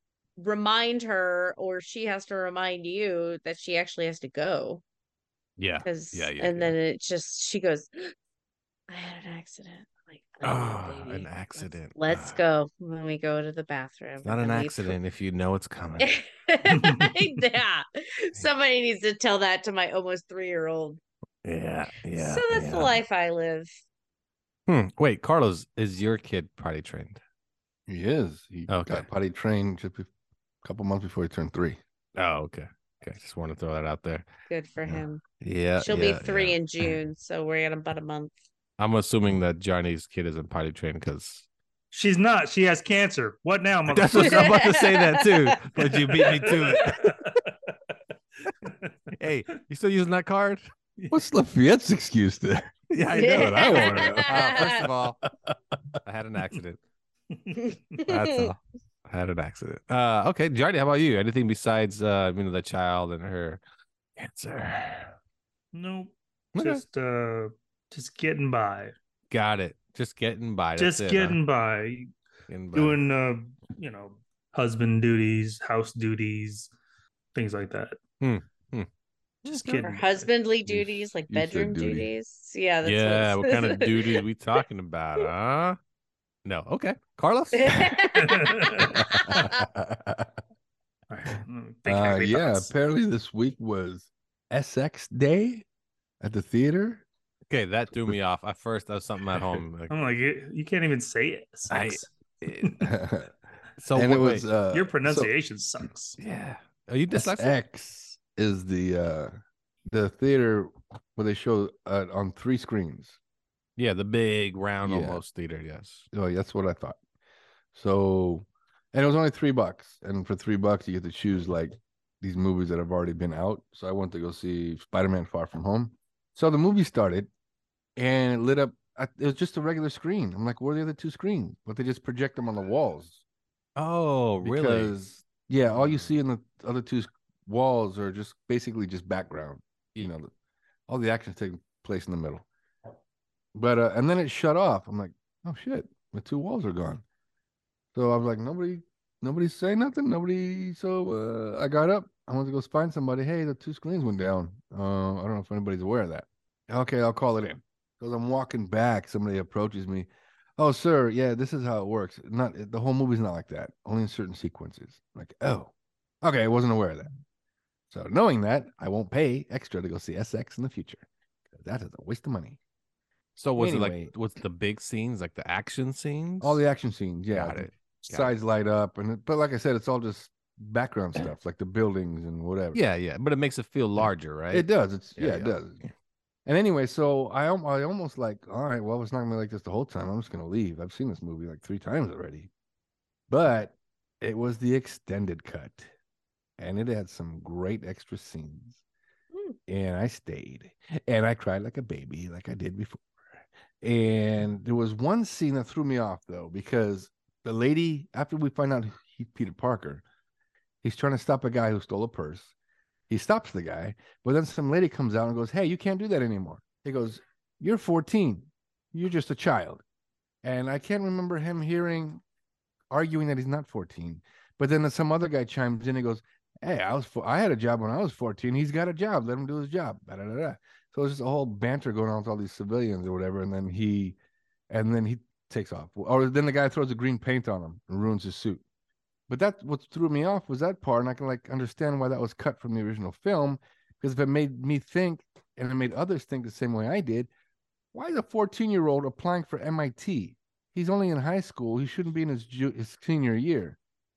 remind her or she has to remind you that she actually has to go Yeah. because Yeah, yeah, and yeah. then it's just she goes i had an accident I'm like Ah, "Oh, an baby, let's- accident. let's Ah. go when we go to the bathroom It's not and an then we- accident if you know it's coming. yeah somebody needs to tell that to my almost three-year-old yeah, yeah. so that's the yeah. life i live Hmm. Wait, Carlos, is your kid potty trained? He is. He Okay. got potty trained just a couple months before he turned three. Oh, okay. Okay, just want to throw that out there. good for Yeah. him Yeah, she'll yeah, Mm. be three yeah. in june so we're at about a month I'm assuming that Johnny's kid isn't potty trained because she's not. She has cancer. What now, that's what I'm about to say that too. But you beat me to it. it. Hey, you still using that card? What's Lafayette's excuse there? Yeah, I know it. I wanna know. Uh, first of all, I had an accident. That's all. I had an accident. Uh, okay, Johnny, how about you? Anything besides uh, you know, the child and her cancer? no, Okay. just uh, just getting by, Got it. Just getting by. That's just it, huh? getting by. Getting by. doing uh you know husband duties house duties things like that Hmm, hmm. just Or kidding husbandly s- duties, like you said bedroom duty. duties. Yeah, that's yeah, what kind of duties we talking about, huh? No, okay, Carlos. duty? All right, let me think Uh, happy yeah, thoughts. apparently this week was SX Day at the theater. Okay, that threw me off. At first, that was something at home. like, i'm like you, you can't even say it sucks. so and what, it was wait, uh, your so pronunciation sucks yeah. Are you dyslexic? SX is the uh, the theater where they show uh, on three screens. Yeah, the big round Yeah. almost theater. Yes. Oh, that's what I thought. So, and it was only three bucks, and for three bucks you get to choose like these movies that have already been out. So I went to go see Spider-Man: Far From Home. So the movie started, and it lit up. I, it was just a regular screen. I'm like, where are the other two screens? But they just project them on the walls. Oh, really? Because, yeah, all you see in the other two s- walls are just basically just background. You Yeah. know, the- all the action's taking place in the middle. But uh, and then it shut off. I'm like, oh shit, the two walls are gone. So I was like, nobody, nobody say nothing. Nobody. So uh, I got up. I went to go find somebody. Hey, the two screens went down. Uh, I don't know if anybody's aware of that. Okay, I'll call it in. Because I'm walking back, somebody approaches me. Oh, sir, yeah, this is how it works. Not the whole movie's not like that. Only in certain sequences. like, oh, okay, I wasn't aware of that. So knowing that, I won't pay extra to go see SX in the future. 'Cause That is a waste of money. So was it Anyway. like what's the big scenes, like the action scenes? All the action scenes, yeah, Got the it. Got it. sides light up, and it, but like I said, it's all just background stuff, like the buildings and whatever. Yeah, yeah, but it makes it feel larger, right? It does. It's Yeah, yeah, yeah. it does. And anyway, so I al- I almost like, all right, well, it's not gonna be like this the whole time. I'm just gonna leave. I've seen this movie like three times already. But it was the extended cut. And it had some great extra scenes. Mm. And I stayed. And I cried like a baby, like I did before. And there was one scene that threw me off though, because the lady, after we find out he's Peter Parker, he's trying to stop a guy who stole a purse. He stops the guy, but then some lady comes out and goes, Hey, you can't do that anymore. He goes, You're 14. You're just a child. And I can't remember him hearing arguing that he's not 14. But then some other guy chimes in and goes, Hey, I was fo- I had a job when I was 14. He's got a job. Let him do his job. Da, da, da, da. So it's just a whole banter going on with all these civilians or whatever. And then he and then he takes off. Or then the guy throws the green paint on him and ruins his suit. But that what threw me off was that part, and I can like understand why that was cut from the original film because if it made me think and it made others think the same way I did, why is a 14 year old applying for MIT? He's only in high school. He shouldn't be in his, ju- his senior year.